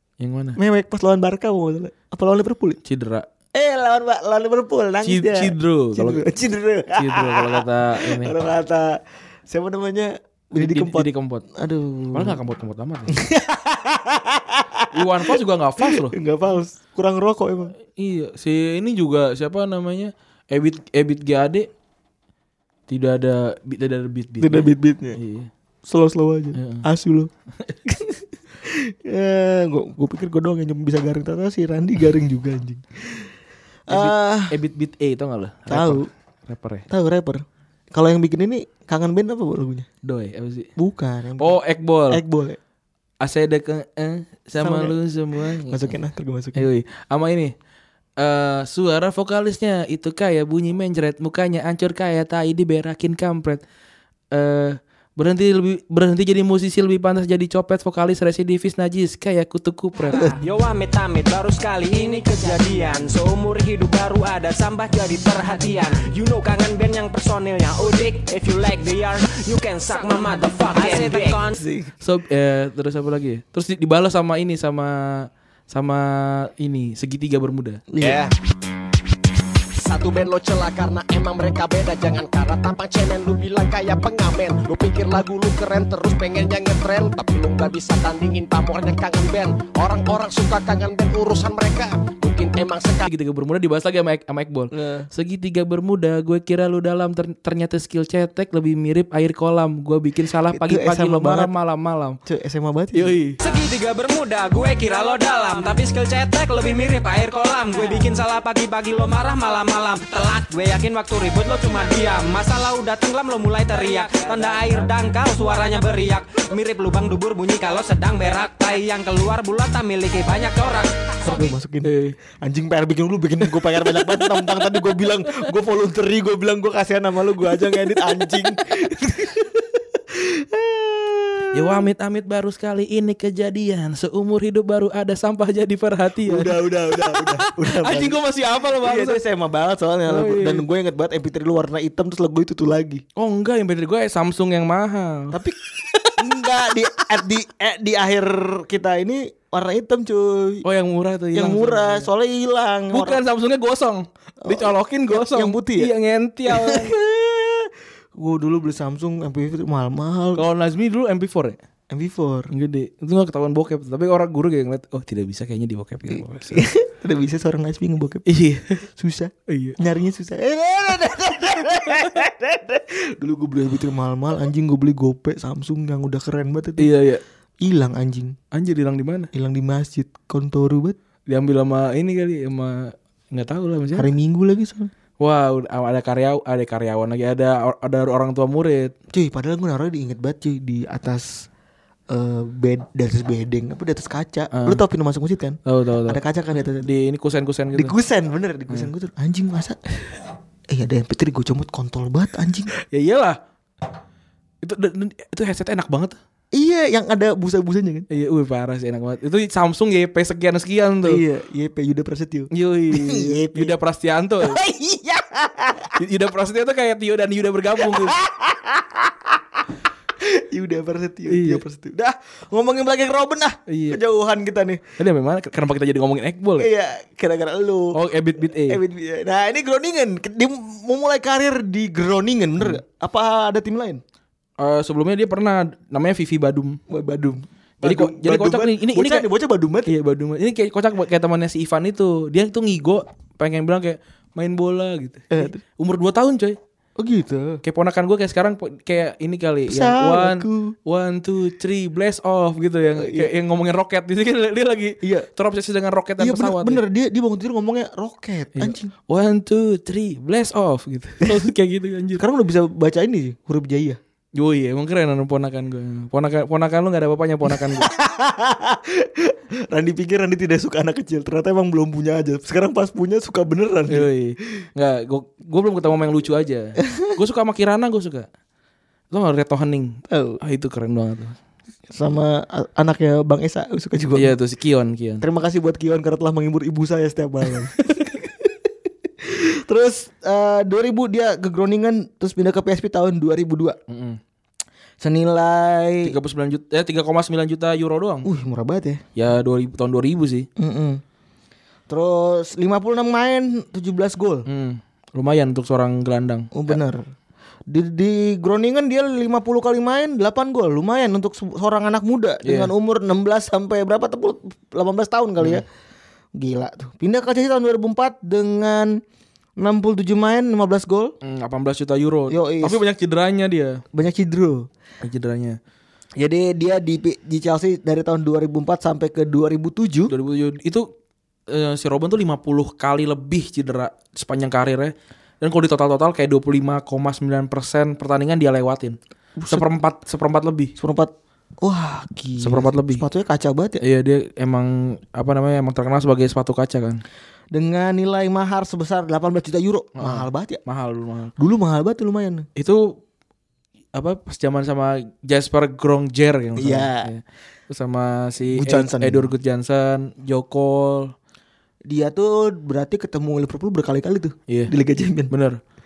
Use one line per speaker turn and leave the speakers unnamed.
Yang mana?
Mewek pas lawan Barca kalau nggak salah. Apa lawan Liverpool? ya?
Cedera.
Eh, lawan Ba- lawan Liverpool nangis
Cid-
dia.
Cidro, kalau-
Cidro. Cidro.
Cedera kalau kata ini.
Orang kata siapa namanya? Beli di
Didi-
kempot.
Didi Kempot.
Aduh.
Padahal nggak kempot-kempot amat. Ya. Iwan Fals juga nggak fals loh.
Enggak paus. Eh, Kurang rokok emang.
Iya, si ini juga siapa namanya? Ebit Ebit GAD tidak ada beat tidak ada beat beat.
Tidak beat-beatnya.
Iya.
Slow-slow aja.
Iya.
Asu lo. ya, gua, gua pikir gua doang yang bisa garing ternyata si Randi garing juga anjing. Ah,
Ebit beat A tau nggak lo?
Tahu.
Rapper. Rapper ya.
Tahu rapper. Kalau yang bikin ini kangen band apa Bu, lagunya?
Doi apa sih?
Bukan. Yang
Oh, Ekbol.
Egg Boy.
Asal ada ke eh, sama,
Sama
lu semua.
Masukin ah, ntar gue masukin.
Yoi. Sama ini. eh suara vokalisnya itu kayak bunyi mencret, mukanya ancur kayak tai diberakin kampret. Eh berhenti lebih berhenti jadi musisi lebih pantas jadi copet vokalis residivis najis kayak kutu kupret.
Yo amit-amit baru sekali ini kejadian Seumur hidup baru ada sambah jadi perhatian You know kangen band yang personilnya udik If you like the yarn, you can suck my motherfucking dick
So eh, terus apa lagi? ya? Terus di- dibalas sama ini sama sama ini segitiga bermuda.
Nah.
Ya.
Yeah.
Satu band lo celah karena emang mereka beda Jangan karena tampang cemen lu bilang kayak pengamen Lu pikir lagu lu keren terus pengennya ngetren Tapi lu gak bisa tandingin pamornya kangen band Orang-orang suka kangen band urusan mereka Mungkin emang sekali
Segitiga bermuda dibahas lagi sama Ek- sama Ekbol.
Nah.
Segitiga bermuda, gue kira lu dalam ter- ternyata skill cetek lebih mirip air kolam. Gue bikin salah
Itu
pagi-pagi lo
SMA
marah
banget.
malam-malam.
Cuy, SMA banget. ya.
Yoi.
Segitiga bermuda, gue kira lo dalam Tapi skill cetek lebih mirip air kolam Gue bikin salah pagi-pagi lo marah malam-malam Telat, gue yakin waktu ribut lo cuma diam Masalah udah tenggelam lo mulai teriak Tanda air dangkal suaranya beriak Mirip lubang dubur bunyi kalau sedang berak Tai yang keluar bulat tak miliki banyak corak
Ntar gue masukin.
Eh.
Anjing PR bikin lu bikin gue PR banyak banget tentang tadi gue bilang gue voluntary gue bilang gue kasihan sama lu gue aja ngedit anjing.
Ya amit-amit baru sekali ini kejadian. Seumur hidup baru ada sampah jadi perhatian.
udah udah udah udah udah.
Anjing gue masih apa lo
Iya,
bang?
itu SMA banget soalnya
Oh, iya.
dan gue inget banget MP3 lu warna hitam terus lagu itu tuh lagi.
Oh enggak, yang bener gue Samsung yang mahal.
Tapi enggak di at di at di akhir kita ini warna hitam cuy.
Oh yang murah tuh
yang
hilang.
murah soalnya hilang.
Bukan Samsungnya gosong. Dicolokin gosong.
Oh, yang putih
Iya
ya?
ngential.
gue dulu beli Samsung MP3 mahal-mahal
Kalau Nazmi dulu MP4 ya?
MP4
Gede. Itu gak ketahuan bokep. Tapi orang guru kayak ngeliat, oh tidak bisa kayaknya di bokep. gitu.
Udah bisa seorang Nasbi ngebokep
Iya.
Susah
Iya.
Nyarinya susah Eh, Dulu gue beli MP3 mahal-mahal Anjing gue beli gope Samsung yang udah keren banget itu
Iya iya.
Hilang anjing
Anjir hilang di mana?
Hilang di masjid Kontoru banget
Diambil sama ini kali sama nggak tahu lah misalnya.
Hari minggu lagi soalnya
Wah, udah- ada karyawan, ada karyawan lagi, ada ada orang tua murid.
Cuy padahal gue naruh diinget banget cuy Di atas eh bed di atas bedeng apa di atas kaca lu tau pintu masuk masjid kan
Tahu tahu tahu.
ada kaca kan di atas di,
Di ini kusen-kusen gitu.
kusen bener di kusen gue tuh anjing masa eh ada MP3 gue comot kontol banget anjing
ya iyalah. Itu itu headset enak banget.
iya yang ada busa-busanya kan
Iya, wih parah sih enak banget. Itu Samsung YP sekian sekian tuh.
Iya, YP Yuda Prasetyo.
Yoi,
Yep.
Yuda Prastianto.
Iya.
Yuda Prasetyo tuh kayak Tio dan Yuda bergabung tuh.
Yuda Persetio,
Iya.
Yuda Persetio. Dah, ngomongin Black Robin ah.
Iya.
Kejauhan kita nih.
Tadi sampai mana? Kenapa kita jadi ngomongin Ekbol ya?
Iya, gara-gara lu.
Oh, Ebit Bit A.
Eh, Win- Win- Nah ini Groningen Dia memulai karir di Groningen Bener gak? Apa ada tim lain?
Eh, sebelumnya dia pernah namanya Vivi Badum.
Wah, Badum
Jadi ko-
Badum-
jadi
Badum
kocak
banget.
nih. Ini- ini
bocah,
kayak-
nih, bocah Badum banget
Iya Badum. Ini kayak kocak buat- kayak temannya si Ivan itu. Dia tuh ngigo pengen bilang kayak main bola gitu.
Eh.
Umur 2 tahun coy.
Oh gitu
Kayak ponakan gue kayak sekarang po- kayak ini kali yang one,
Pesawatku.
one, two, three, blast off gitu yang kayak yang ngomongin roket di sini dia lagi
Iya.
terobsesi dengan roket dan
Iya bener,
pesawat. ya.
bener. Dia, dia bangun tidur ngomongnya roket
Iya.
Anjing
One, two, three, blast off gitu. kayak gitu anjir.
Sekarang udah bisa baca ini sih Huruf jaya
Oh iya, emang keren anu ponakan gue. Ponakan ponakan lu gak ada apa-apanya ponakan gue.
Randi pikir Randi tidak suka anak kecil Ternyata emang belum punya aja Sekarang pas punya suka beneran dia.
Yoi. Nggak, gue gue belum ketemu sama yang lucu aja. gue suka sama Kirana, gue suka. Lo nggak Reto Hening?
Tahu.
Ah, itu keren banget.
Sama a- anaknya Bang Esa Suka juga
Iya tuh si Kion, Kion.
Terima kasih buat Kion karena telah menghibur ibu saya setiap malam. terus eh, 2000 dia ke Groningen terus pindah ke PSP tahun 2002.
Mm-mm.
Senilai
39 juta, eh 3,9 juta euro doang.
Wih Hmm. murah banget ya.
Ya 2000 tahun 2000 sih.
Mm-mm. Terus 56 main 17 gol.
Hmm. Lumayan untuk seorang gelandang.
Oh benar. Di, di Groningen dia 50 kali main 8 gol. Lumayan untuk se- seorang anak muda dengan umur 16 sampai berapa tepul 18 tahun kali ya. Gila tuh. Pindah ke Chelsea tahun 2004 dengan 67 main 15 gol.
Hmm, 18 juta euro.
Yoi.
Tapi banyak cederanya dia.
iya. banyak cedera.
Banyak Cederanya.
Jadi dia di, di Chelsea dari tahun 2004 sampai ke 2007.
2007 itu eh, si Robin tuh 50 kali lebih cedera sepanjang karirnya. Dan kalau di total-total kayak 25,9% pertandingan dia lewatin. Seperempat seperempat lebih.
Seperempat. Wah, gila.
Seperempat lebih.
Iya Sepatunya kaca banget ya.
Iya dia emang apa namanya emang terkenal sebagai sepatu kaca kan.
Dengan nilai mahar sebesar 18 juta euro. Mahal banget ya.
Mahal dulu mahal.
Dulu mahal banget tuh lumayan.
Itu apa pas zaman sama Jasper Grongjer yang
Iya.
Terus sama si
Good Johnson.
Ed- Edur Good Johnson, Jokol.
Dia tuh berarti ketemu Liverpool berkali-kali tuh
Iya.
di Liga Champions.
Bener.